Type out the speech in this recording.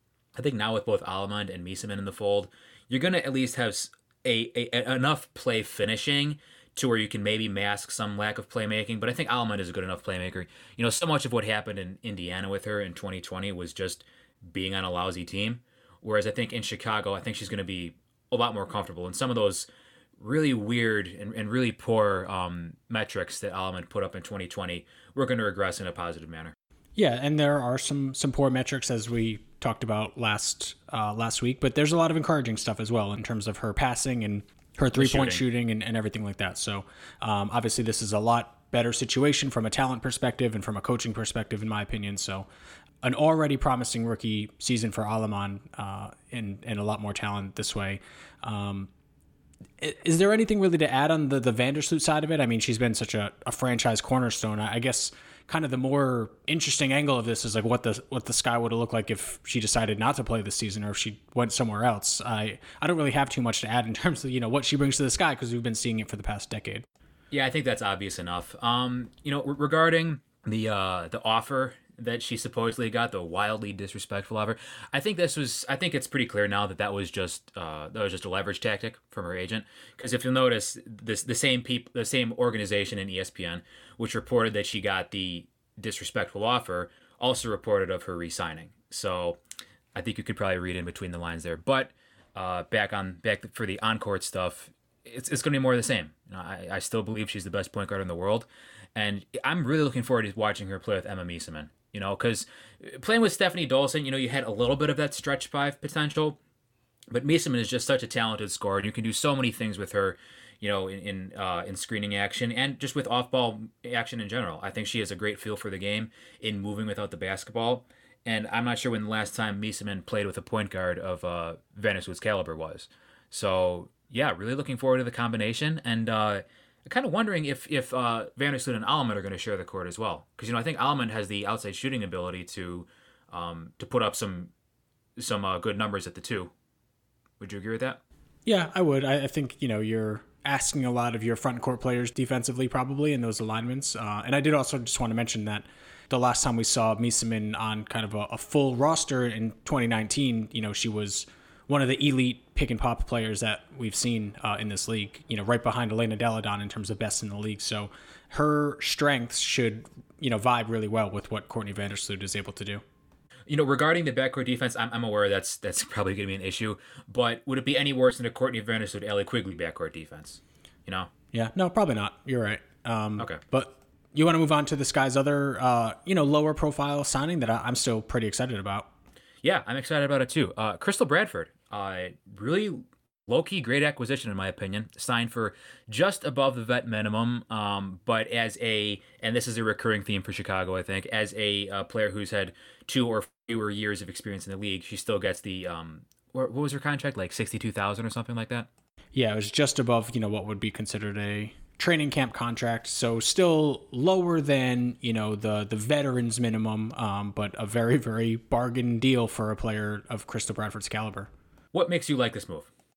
I think now with both Allemand and Meesseman in the fold, you're to at least have a, a, enough play finishing to where you can maybe mask some lack of playmaking. But I think Allemand is a good enough playmaker. You know, so much of what happened in Indiana with her in 2020 was just being on a lousy team. Whereas I think in Chicago, I think she's going to be a lot more comfortable. And some of those really weird and, and really poor um, metrics that Allemand put up in 2020, we're going to regress in a positive manner. Yeah, and there are some some poor metrics as we talked about last uh, last week, but there's a lot of encouraging stuff as well in terms of her passing and her three point shooting, and, and everything like that. So um, obviously, this is a lot better situation from a talent perspective and from a coaching perspective, in my opinion. So an already promising rookie season for Allemand uh, and and a lot more talent this way. Um, is there anything really to add on the the Vandersloot side of it? I mean, she's been such a, a franchise cornerstone. I guess kind of the more interesting angle of this is like what the what the sky would have looked like if she decided not to play this season or if she went somewhere else. I I don't really have too much to add in terms of you know what she brings to the sky because we've been seeing it for the past decade. Yeah, I think that's obvious enough. Um, you know, re- regarding the uh, the offer that she supposedly got, the wildly disrespectful offer, I think this was. I think it's pretty clear now that that was just uh, that was just a leverage tactic from her agent. Because if you'll notice, this the same people, the same organization in ESPN, which reported that she got the disrespectful offer, also reported of her re-signing. So I think you could probably read in between the lines there. But uh, back on back for the on-court stuff, it's, it's going to be more of the same. I, I still believe she's the best point guard in the world, and I'm really looking forward to watching her play with Emma Meesseman. You know, because playing with Stephanie Dolson, you know, you had a little bit of that stretch five potential, but Meesseman is just such a talented scorer, and you can do so many things with her. You know, in in, uh, in screening action and just with off ball action in general. I think she has a great feel for the game in moving without the basketball. And I'm not sure when the last time Meesseman played with a point guard of uh, Vandersloot's caliber was. So yeah, really looking forward to the combination, and uh, kind of wondering if if uh, Vandersloot and Allemand are going to share the court as well, because you know I think Allemand has the outside shooting ability to um, to put up some some uh, good numbers at the two. Would you agree with that? Yeah, I would. I, I think you know you're asking a lot of your front court players defensively, probably in those alignments. Uh, and I did also just want to mention that the last time we saw Meesseman on kind of a, a full roster in 2019, you know, she was one of the elite pick and pop players that we've seen uh, in this league. You know, right behind Elena Delle Donne in terms of best in the league. So her strengths should you know vibe really well with what Courtney Vandersloot is able to do. You know, regarding the backcourt defense, I'm, I'm aware that's that's probably going to be an issue. But would it be any worse than a Courtney Vandersloot, Allie Quigley backcourt defense? You know, Yeah, no, probably not. You're right. Um, Okay. but you want to move on to the Sky's other, uh, you know, lower profile signing that I, I'm still pretty excited about. yeah, I'm excited about it too. Uh, Crystal Bradford, uh, really low key great acquisition in my opinion. Signed for just above the vet minimum, um, but as a and this is a recurring theme for Chicago, I think, as a uh, player who's had two or fewer years of experience in the league, she still gets the um, what, was her contract like sixty two thousand or something like that. Yeah, it was just above, you know, what would be considered a training camp contract. So still lower than, you know, the the veterans minimum, um, but a very, very bargain deal for a player of Crystal Bradford's caliber. What makes you like this move?